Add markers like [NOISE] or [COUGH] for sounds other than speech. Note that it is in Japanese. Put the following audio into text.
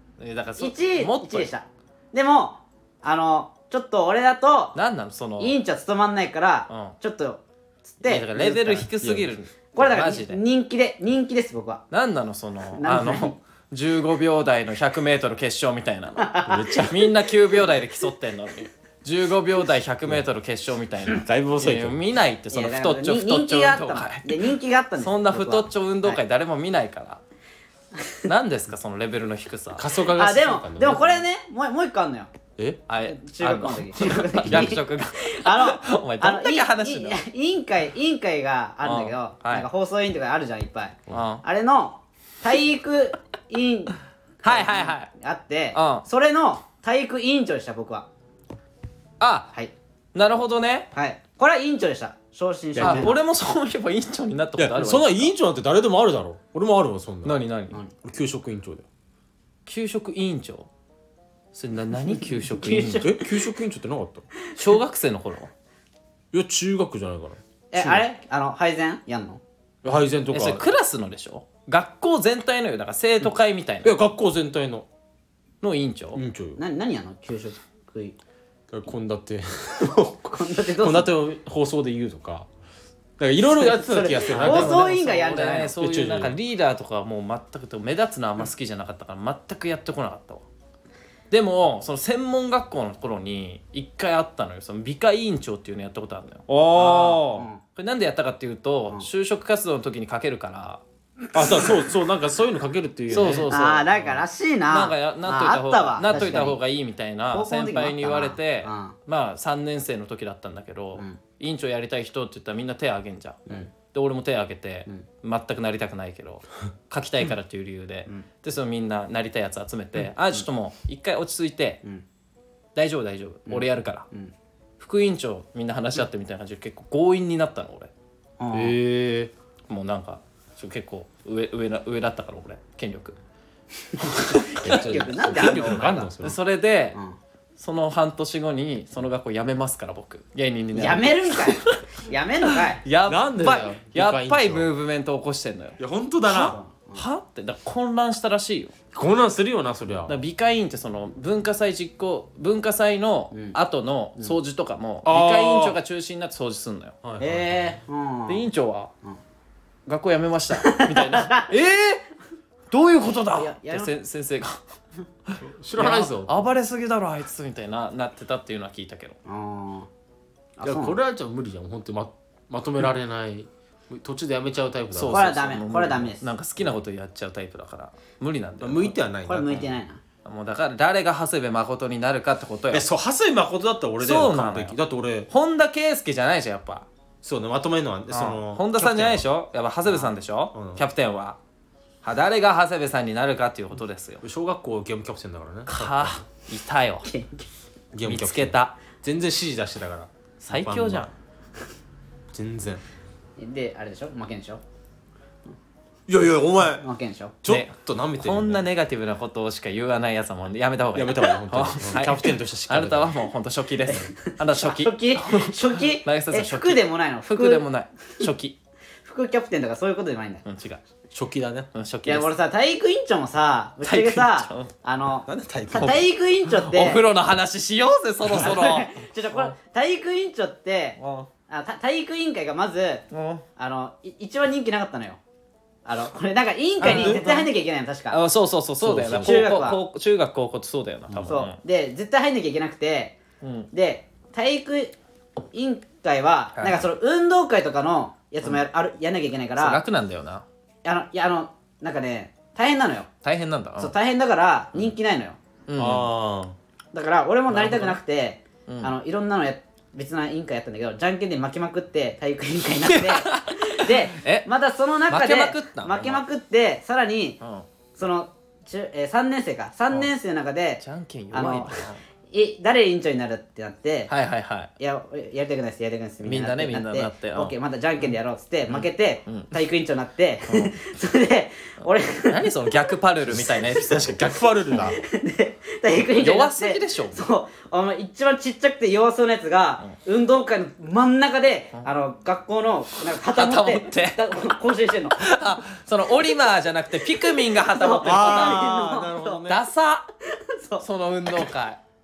えだからそ1位もっ1と位でしたでもあのちょっと俺だとなんなのその委員長務まんないからうんちょっとつっいやてだからレベル低すぎるこれだからマジで人気で人気です僕はなんなのそのあなんなのの15秒台の 100m 決勝みたいなのめっちゃみんな9秒台で競ってんのに15秒台 100m 決勝みたいなだいぶ遅いけやどや見ないってそのいや太っちょだから太人っちょ運気動があった会ので人気があったんですそんな太っちょ運僕動は会誰も見ないから何ですかそのレベルの低さ過疎化がはいあで進むからもでもこれねもうもう一個あんのよえあえ中学校の時中 [LAUGHS] 学校の時役職があの [LAUGHS] お前どんだけ話してんだあのいいい委員会委員会があるんだけど、うんはいなんか放送委員とかあるじゃんいっぱい、うんはあれの体育委員いはいはいあって、うんそれの体育委員長でした僕はあはいなるほどねはいこれは委員長でした昇進してあ俺もそういえば委員長になったいことあるわやそんな委員長なんて誰でもあるだろ俺もあるわそんな何何俺給食委員長だよ給食委員長それな何給食委員長え給食委員長ってなかった小学生の頃いや中学じゃないかえあれあの配膳やんのな配膳とえかそれクラスのでしょ学校全体のよだから生徒会みたいいなや学校全体のの委員長、委員長よな何やんの給食い献立こんだけどうす献んの立を放送で言うとかなんかいろいろやってた気がすそるれなんか放送委員がやんじゃない俺ねのそういやい違ううなんかリーダーとかはもう全くと目立つのあんま好きじゃなかったから全くやってこなかったわでもその専門学校の頃に一回あったのよその美化委員長っていうのやったことあるのよこあれなんでやったかっていうと、就職活動の時にかけるからーあそうそうそうなんかそういうのかけるっていうよそねうそうそうあーなんからしいななんかやなっといたあ方あったがわなっとい確たかに方がいいみたいな高校の時先もあったな輩に言われてうんまあ3年生の時だったんだけど、委員長やりたい人って言ったらみんな手挙げんじゃん、で俺も手挙げて、全くなりたくない [LAUGHS] けど書きたいからっていう理由で、でそのみんななりたいやつ集めて、あちょっともう一回落ち着いて、大丈夫大丈夫、俺やるから、副委員長みんな話し合ってみたいな感じで結構強引になったの俺うんへえもうなんかちょ結構上上な上だったから俺権力。結局なんであんのあんのそれでそれで、その半年後にその学校辞めますから僕芸人にねやめるんかいやめんのかいやっなんでばだよいやっば理解委い員長ムーブメント起こしてんのよいや本当だなはってだから混乱したらしいよだこんなんするよなそりゃから美化委員ってその文化祭実行文化祭の後の掃除とかも、うん美化委員長が中心になって掃除すんのよ、はいええうんで委員長は、学校辞めました」みたいな [LAUGHS] 「えー、どういうことだ!」いややってりません先生が知らないいぞや暴れすぎだろあいつ」みたいななってたっていうのは聞いたけどうんあいやそうなのこれはじゃあ無理じゃん本当にままとめられない途中でやめちゃうタイプだそうこわれはダメそうそうこれはダメですなんか好きなことやっちゃうタイプだから無理なんだよ向いてはないなこれ向いてないなもうだから誰が長谷部誠になるかってことよえそう長谷誠だったら俺だそようなのよ完璧だって俺本田圭佑じゃないじゃんやっぱそうねまとめるのはその本田さんじゃないでしょょやっぱ長谷部さんでしうょんキャプテンはは誰が長谷部さんになるかっていうことですよ小学校ゲームキャプテンだからねかいたよゲーム見キャつプテンけた全然指示出してたから最強じゃん全然であれでしょ負けんでしょいやいやお前負けんでしょちょっと舐めてるこよねんなネガティブなことをしか言わないやつはもうやめた方がいいやめた方がいい本当に [LAUGHS] はいキャプテンとしてしっかりあなたはもう本当初期 [LAUGHS] ですあなた初期初期初期ライフサイズえは初期服でもないの服でもない初期副キャプテンとかそういうことじゃないんだうん違う初期だねうん初期いでやす俺さ体育委員長もさぶっちゃけ体育委さ員長あのなんで体育さ体育委員長ってお風呂の話しようぜそろそろちょちょこれ体育委員長ってあた体育委員会がまずうんあのい一番人気なかったのよあのこれなんか委員会に絶対入んなきゃいけないの確かあそうそうそうそうだよなそうそう高校高校中学高校ってそうだよな多分そうで絶対入んなきゃいけなくてうんで体育委員会ははいなんかその運動会とかのやつもやるあるやんなきゃいけないかそうら楽なんだよなあのいやあのなんかね大変なのよ大変なんだなそう大変だから人気ないのようんあだから俺もなりたくなくてほどねうんあのいろんなのや別な委員会やったんだけどじゃんけんで負けまくって体育委員会になって [LAUGHS] でえまたその中で負けまくったの負けまくってさらにうんその中、えー、3年生か3年生の中でじゃんけん弱いなあのはい誰委員長になるってなって、いはいはいいややりたくないですやりたくないですみんなねみんななってうんオッケーまたじゃんけんでやろうっつって負けて、うん体育委員長になって、 [LAUGHS] それで俺何その逆パルルみたいなエピソー確かに逆ファルル [LAUGHS] だで体育委員長になって弱すぎでしょそうあの一番ちっちゃくて弱そうなやつが、運動会の真ん中で、あの学校のなんか旗持って旗だ講習してんのドあそのオリマーじゃなくてピクミンが旗持ってるパああなるほどターンねダサそうその運動会